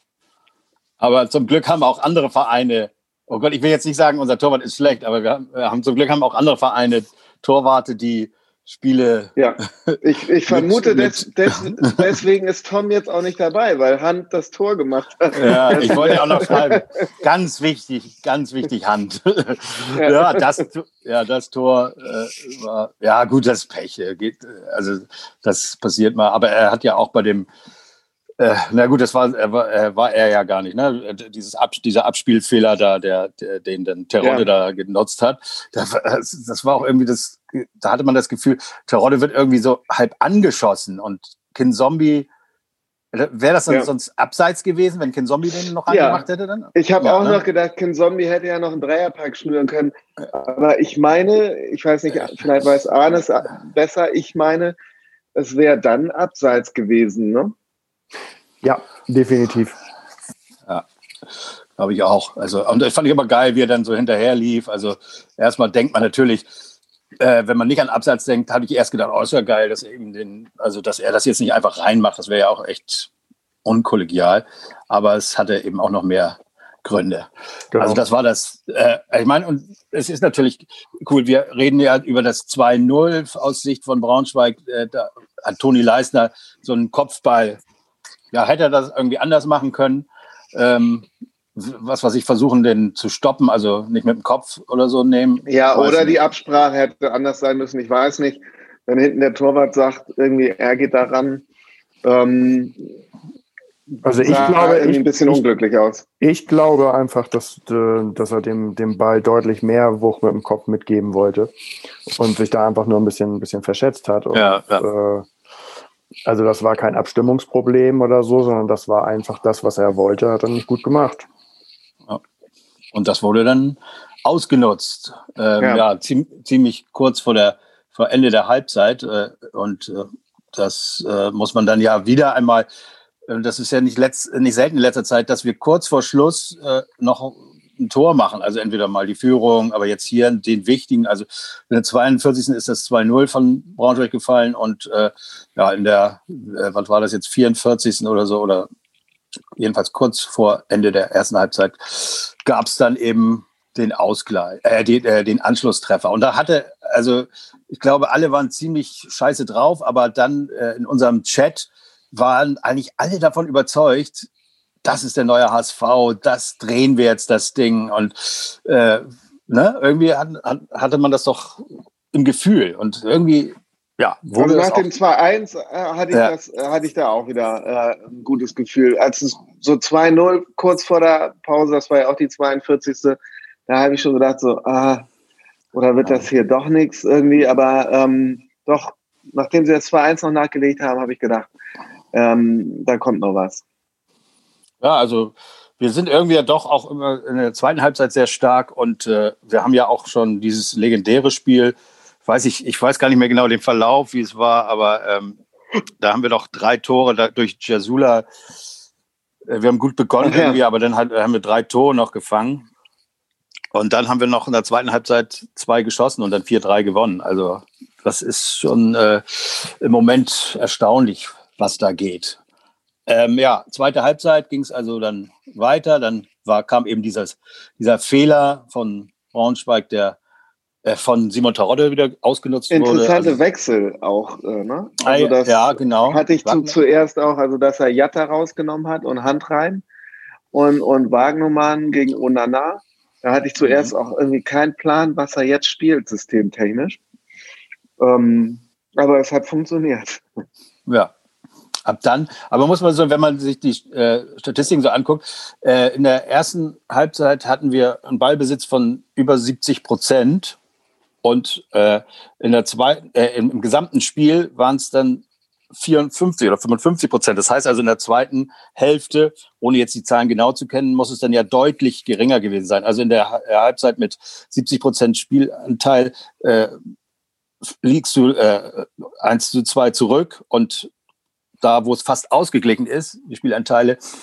Aber zum Glück haben auch andere Vereine, oh Gott, ich will jetzt nicht sagen, unser Torwart ist schlecht, aber wir haben, wir haben zum Glück haben auch andere Vereine Torwarte, die Spiele. Ja, ich, ich vermute, des, des, deswegen ist Tom jetzt auch nicht dabei, weil Hand das Tor gemacht hat. Ja, ich wollte auch noch schreiben. Ganz wichtig, ganz wichtig, Hand. Ja, ja das, ja, das Tor äh, war, ja gut, das Pech. Geht, also das passiert mal. Aber er hat ja auch bei dem äh, na gut, das war, er war, war er ja gar nicht. Ne? Dieses Ab, dieser Abspielfehler da, der, der den dann Terodde ja. da genutzt hat, das, das war auch irgendwie das, da hatte man das Gefühl, Terodde wird irgendwie so halb angeschossen und Kin Zombie, wäre das dann ja. sonst abseits gewesen, wenn Kin Zombie den noch ja. angemacht hätte dann? Ich habe ja, auch ne? noch gedacht, Kin Zombie hätte ja noch einen Dreierpack schnüren können. Aber ich meine, ich weiß nicht, vielleicht weiß Arne es besser, ich meine, es wäre dann abseits gewesen, ne? Ja, definitiv. Ja, glaube ich auch. Also, und das fand ich immer geil, wie er dann so hinterher lief. Also, erstmal denkt man natürlich, äh, wenn man nicht an Absatz denkt, habe ich erst gedacht, oh, ist ja geil, dass er eben den, also dass er das jetzt nicht einfach reinmacht. Das wäre ja auch echt unkollegial. Aber es hatte eben auch noch mehr Gründe. Genau. Also das war das, äh, ich meine, und es ist natürlich cool, wir reden ja über das 2-0 aus Sicht von Braunschweig. Äh, da hat Toni Leisner so einen Kopfball ja, hätte er das irgendwie anders machen können. Ähm, was was ich versuchen, den zu stoppen, also nicht mit dem Kopf oder so nehmen. Ja, oder nicht. die Absprache hätte anders sein müssen, ich weiß nicht. Wenn hinten der Torwart sagt, irgendwie er geht da ran, ähm, also ich glaube, ich, ein bisschen unglücklich aus. Ich glaube einfach, dass, äh, dass er dem, dem Ball deutlich mehr Wucht mit dem Kopf mitgeben wollte und sich da einfach nur ein bisschen, ein bisschen verschätzt hat. Und, ja, ja. Äh, also das war kein Abstimmungsproblem oder so, sondern das war einfach das, was er wollte, hat er nicht gut gemacht. Und das wurde dann ausgenutzt. Ähm, ja, ja ziem ziemlich kurz vor der vor Ende der Halbzeit. Äh, und äh, das äh, muss man dann ja wieder einmal, äh, das ist ja nicht, letzt, nicht selten in letzter Zeit, dass wir kurz vor Schluss äh, noch ein Tor machen. Also entweder mal die Führung, aber jetzt hier den wichtigen, also in der 42. ist das 2-0 von Braunschweig gefallen und äh, ja, in der, äh, was war das jetzt, 44. oder so, oder jedenfalls kurz vor Ende der ersten Halbzeit, gab es dann eben den Ausgleich, äh, den, äh, den Anschlusstreffer. Und da hatte, also ich glaube, alle waren ziemlich scheiße drauf, aber dann äh, in unserem Chat waren eigentlich alle davon überzeugt, das ist der neue HSV, das drehen wir jetzt das Ding. Und äh, ne, irgendwie hat, hatte man das doch im Gefühl. Und irgendwie, ja. Also nach dem 2-1 äh, hatte, ich ja. äh, hatte ich da auch wieder äh, ein gutes Gefühl. Als es so 2-0 kurz vor der Pause, das war ja auch die 42. Da habe ich schon gedacht, so, ah, oder wird das hier doch nichts irgendwie? Aber ähm, doch, nachdem sie das 2-1 noch nachgelegt haben, habe ich gedacht, ähm, da kommt noch was. Ja, also wir sind irgendwie ja doch auch immer in der zweiten Halbzeit sehr stark und äh, wir haben ja auch schon dieses legendäre Spiel, weiß ich, ich weiß gar nicht mehr genau den Verlauf, wie es war, aber ähm, da haben wir doch drei Tore da, durch Jasula. Äh, wir haben gut begonnen irgendwie, aber dann halt, haben wir drei Tore noch gefangen. Und dann haben wir noch in der zweiten Halbzeit zwei geschossen und dann 4-3 gewonnen. Also das ist schon äh, im Moment erstaunlich, was da geht. Ähm, ja, zweite Halbzeit ging es also dann weiter. Dann war, kam eben dieses, dieser Fehler von Braunschweig, der von Simon Tarodde wieder ausgenutzt Interessante wurde. Interessante also, Wechsel auch, äh, ne? Also das ja, genau. Hatte ich zu, zuerst auch, also dass er Jatta rausgenommen hat und Hand rein und, und Wagnumann gegen Onana. Da hatte ich zuerst mhm. auch irgendwie keinen Plan, was er jetzt spielt, systemtechnisch. Ähm, aber es hat funktioniert. Ja, ab dann. Aber muss man so, wenn man sich die äh, Statistiken so anguckt, äh, in der ersten Halbzeit hatten wir einen Ballbesitz von über 70 Prozent und äh, in der zweiten, äh, im, gesamten Spiel waren es dann 54 oder 55 Prozent. Das heißt also in der zweiten Hälfte, ohne jetzt die Zahlen genau zu kennen, muss es dann ja deutlich geringer gewesen sein. Also in der äh, Halbzeit mit 70 Prozent Spielanteil äh, liegst du äh, 1 zu 2 zurück und da, wo es fast ausgeglichen ist, die Spielanteile,